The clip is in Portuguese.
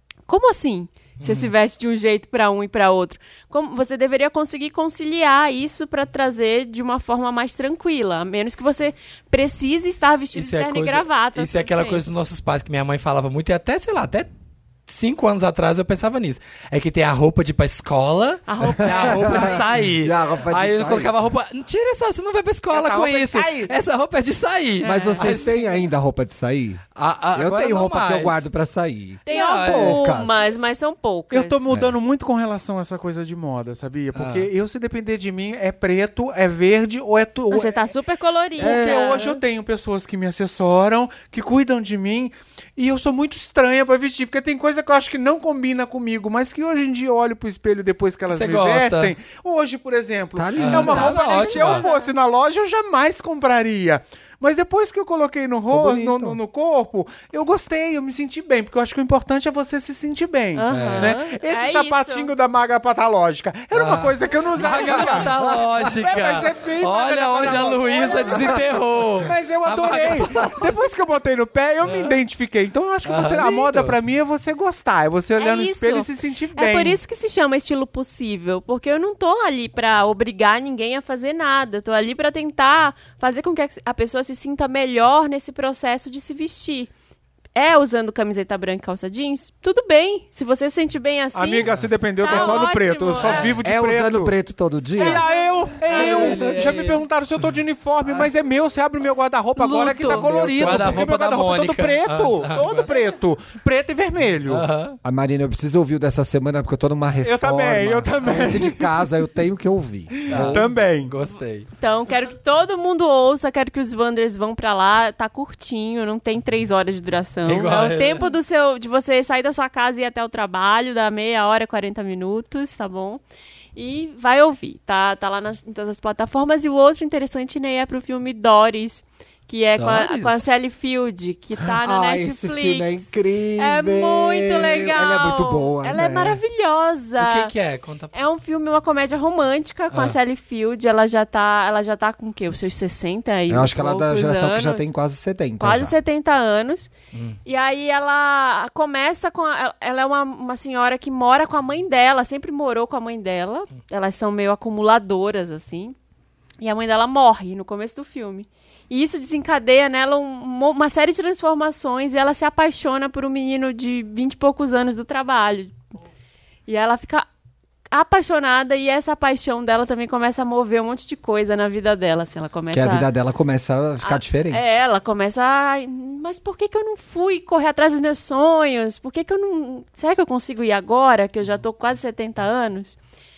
como assim? Você Uhum. se veste de um jeito pra um e pra outro. Como você deveria conseguir conciliar isso pra trazer de uma forma mais tranquila, a menos que você precise estar vestido de terno e gravata. assim. isso é aquela sempre. coisa dos nossos pais que minha mãe falava muito, e até, sei lá, até cinco anos atrás eu pensava nisso. É que tem a roupa de ir pra escola A roupa- e a roupa de sair. E a roupa de Aí eu sair. colocava a roupa. Tira essa, você não vai pra escola Essa com roupa é de isso. sair. Essa roupa é de sair. Mas vocês têm ainda roupa de sair? A- a- eu Ah, agora tenho não roupa que eu mais. guardo pra sair. Tem Não, é- Poucas. algumas, mas são poucas. Eu tô mudando muito com relação a essa coisa de moda, sabia? Porque Ah. eu, se depender de mim, é preto, é verde ou é... Tu... Você tá super colorida. Porque É. hoje eu tenho pessoas que me assessoram, que cuidam de mim, e eu sou muito estranha pra vestir, porque tem coisa que eu acho que não combina comigo, mas que hoje em dia eu olho pro espelho depois que elas Você me gosta. vestem. Hoje, por exemplo, Tá é linda. uma Tá roupa que se eu ótima. fosse na loja eu jamais compraria. Mas depois que eu coloquei no rosto, no, bonito. no- no corpo, eu gostei, eu me senti bem, porque eu acho que o importante é você se sentir bem. Aham. Né? Esse É sapatinho isso. da maga patológica era uma Ah. coisa que eu não usava. Maga patológica. É, mas é bem tá Olha maga onde a patológica. Luísa desenterrou. Mas eu A adorei. maga- Depois que eu botei no pé, É. eu me identifiquei. Então eu acho que Ah, você, a lindo. moda pra mim é você gostar, é você olhar no isso. espelho e se sentir bem. É por isso que se chama estilo possível, porque eu não tô ali pra obrigar ninguém a fazer nada. Eu tô ali pra tentar fazer com que a pessoa se sinta melhor nesse processo de se vestir. É usando camiseta branca e calça jeans? Tudo bem. Se você se sente bem assim. Amiga, se depender, eu tô Tá só no ótimo, preto. Eu só é. vivo de é preto. usando preto todo dia? É a eu, é eu. Ai, Já ai, me ai. perguntaram se eu tô de uniforme, mas é meu. Você abre meu guarda-roupa agora que tá Luto. colorido. Meu Porque meu guarda-roupa da guarda-roupa é todo Mônica. preto. Ah, tá. Todo preto. Preto e vermelho. Aham. A Marina, eu preciso ouvir o dessa semana porque eu tô numa reforma. também, eu também. Esse de casa, eu tenho que ouvir. tá? Ah. Também. Gostei. Então, quero que todo mundo ouça, quero que os Wanders vão pra lá. Tá curtinho, não tem três horas de duração. Igual é o eu, tempo né? do seu, de você sair da sua casa e ir até o trabalho, dá meia hora, 40 minutos, tá bom? E vai ouvir, tá? Tá lá nas, em todas as plataformas. E o outro interessante, Ney, é pro filme Doris, que é com a, Doris? com a Sally Field, que tá na Ah, Netflix. esse filme é incrível. É muito legal. Ela é muito boa. Ela é né? maravilhosa. O que, que é? tá Conta pra É um filme, uma comédia romântica É. com a Ah. Sally Field. Ela já tá, ela já tá com o quê? Os seus 60 e Eu acho que ela é da poucos geração que já anos. tem quase 70. Quase já. 70 anos. E aí ela começa com. a- ela é uma, uma senhora que mora com a mãe dela, sempre morou com a mãe dela. Elas são meio acumuladoras, assim. E a mãe dela morre no começo do filme. E isso desencadeia nela um mo- uma série de transformações e ela se apaixona por um menino de 20 e poucos anos do trabalho. E ela fica apaixonada e essa paixão dela também começa a mover um monte de coisa na vida dela. Assim, ela começa Que é a vida dela começa a ficar diferente. é, ela começa. "Ai, Mas por que, que eu não fui correr atrás dos meus sonhos? Por que, que eu não. Será que eu consigo ir agora, que eu já tô quase 70 anos?